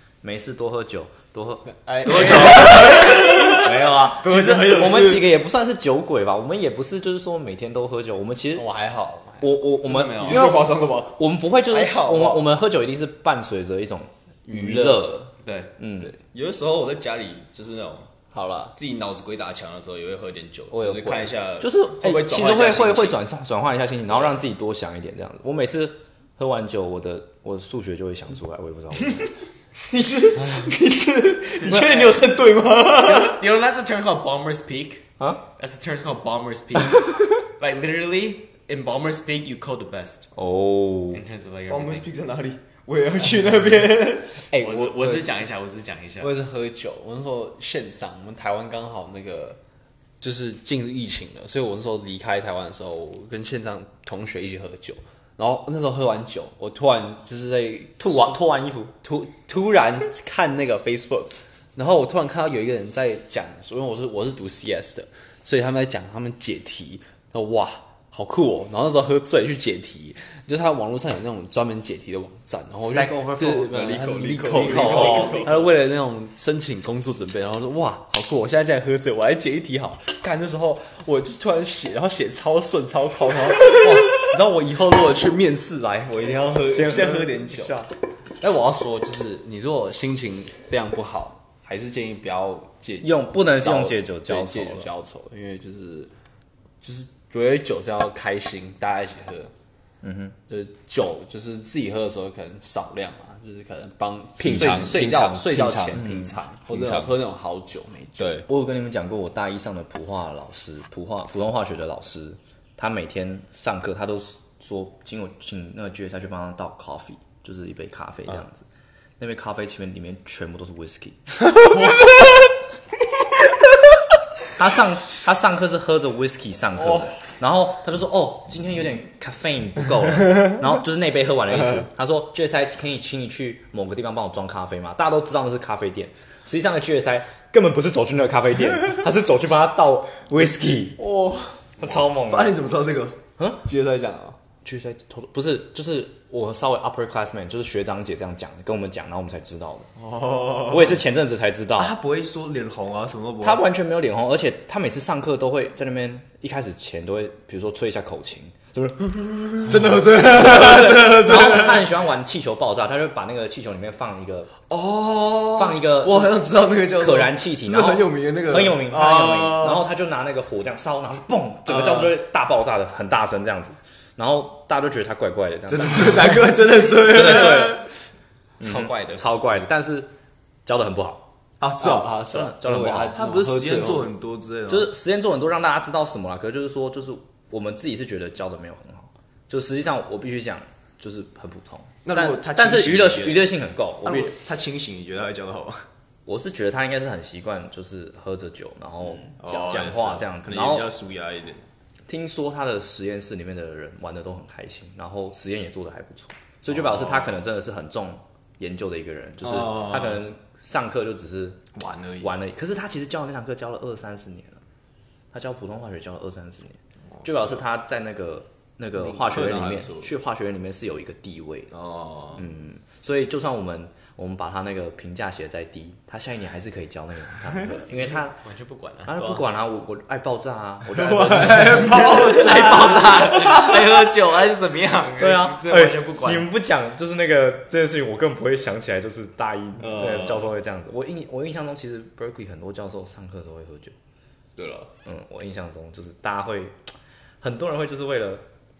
没事多喝酒，多喝哎，没有啊，对其实很有事我们几个也不算是酒鬼吧，我们也不是就是说每天都喝酒，我们其实我还好，我还好我我我们你因为做夸张了吧？我们不会就是还啊好吧我们我们喝酒一定是伴随着一种娱乐，对，嗯，有的时候我在家里就是那种好了，自己脑子鬼打墙的时候，也会喝点酒，我也就会是看一下，就是会不会哎其转实换会会一下心情会转转换一下心情，然后让自己多想一点这样子。我每次喝完酒，我的我的数学就会想出来，我也不知道为 什么。你是你是你确定你有正对吗？ You know that's a term called Bomber's Peak. 啊 That's a term called Bomber's Peak. like literally in Bomber's Peak, you call the best 哦， in terms of like 我们 everything. 去在哪里？我也要去那边。 哎，我我我只是讲一下，我只是讲一下我。也是喝酒，我那时候线上，我们台湾刚好那个就是进入疫情了，所以我那时候离开台湾的时候，我跟线上同学一起喝酒，然后那时候喝完酒，我突然就是在吐完脱完衣服，突突然看那个 Facebook，然后我突然看到有一个人在讲，因为我是我是读 CS 的，所以他们在讲他们解题，然后哇，好酷哦！然后那时候喝醉去解题，就是他网络上有那种专门解题的网站，然后我就 Stack Overflow 对对对，口利，Lico，口 Lico，Lico，他是为了那种申请工作准备，然后说哇好酷！我现在竟然喝醉，我来解一题好。干那时候我就突然写，然后写超顺超快，然后哇！你知道我以后如果去面试来，我一定要喝，先喝点酒。但我要说，就是你如果心情非常不好，还是建议不要戒酒用不能少用戒酒对浇愁戒酒了浇愁，因为就是就是觉得酒是要开心，大家一起喝。嗯哼，就是酒，就是自己喝的时候可能少量嘛，就是可能帮品睡尝睡品觉尝睡觉品尝嗯前品尝，或品者尝喝那种好酒美酒。对，我有跟你们讲过，我大一上的普化老师，普化普通化学的老师，他每天上课他都说请我请那个 G S 去帮他倒 coffee，就是一杯咖啡这样子。那杯咖啡前面里面全部都是 whisky。他上他上课是喝着 whisky 上课的然后他就说：“哦，今天有点 caffeine 不够了。”然后就是那杯喝完的意思。他说：“GSI 可以请你去某个地方帮我装咖啡吗？”大家都知道那是咖啡店，实际上的 GSI 根本不是走去那个咖啡店，他是走去帮他倒 whisky。哦，他超猛爸，的。你怎么知道这个？接着再讲啊， GSI 偷偷不是，就是我稍微 upper classman，就是学长姐这样讲跟我们讲，然后我们才知道的。哦，我也是前阵子才知道。啊，他不会说脸红啊，什么都不会。他完全没有脸红，而且他每次上课都会在那边一开始前都会，比如说吹一下口琴，就是 真的喝醉了，然后他很喜欢玩气球爆炸，他就把那个气球里面放一个哦，放一个我好像知道那个叫什么可 燃气体，是然后很有名的那个，很有名，他很有名。哦然后他就拿那个火这样烧，然后就嘣，整个教室就会大爆炸的很大声这样子，然后大家都觉得他怪怪的这样，真的醉，南哥真的醉，真的醉了，超怪的嗯超怪的，但是教的很不好，啊！是哦，啊，是啊，教得很好他不是哦实验做很多之类的吗，就是实验做很多让大家知道什么啦，可是就是说就是我们自己是觉得教的没有很好，就实际上我必须讲就是很普通，那如但果他但清是醒娱乐一点娱乐性很够，我啊必如须果他清醒，你觉得他会教的好吗？我是觉得他应该是很习惯，就是喝着酒，然后讲哦讲、也是话这样子。可然能也比后较舒压一点。听说他的实验室里面的人玩的都很开心，然后实验也做的还不错，所以就表示他可能真的是很重研究的一个人，就是哦他可能上课就只是玩而已。玩而已。可是他其实教那堂课教了二三十年了，他教普通化学教了二三十年，就表示他在那个那个化学院里那还面不错，去化学院里面是有一个地位的。哦，所以就算我们我们把他那个评价写得再低，他下一年还是可以教那个堂 课，因为他完全不管了、他对就啊不管啦、我我爱爆炸啊，我就爱爆炸。 爱爆炸，爱喝酒还是怎么样？对啊，这完全不管哎你。们不讲，就是那个这件事情，我更不会想起来，就是大一哦那个教授会这样子。我印我印象中，其实 Berkeley 很多教授上课都会喝酒。对了，嗯，我印象中就是大家会，很多人会就是为了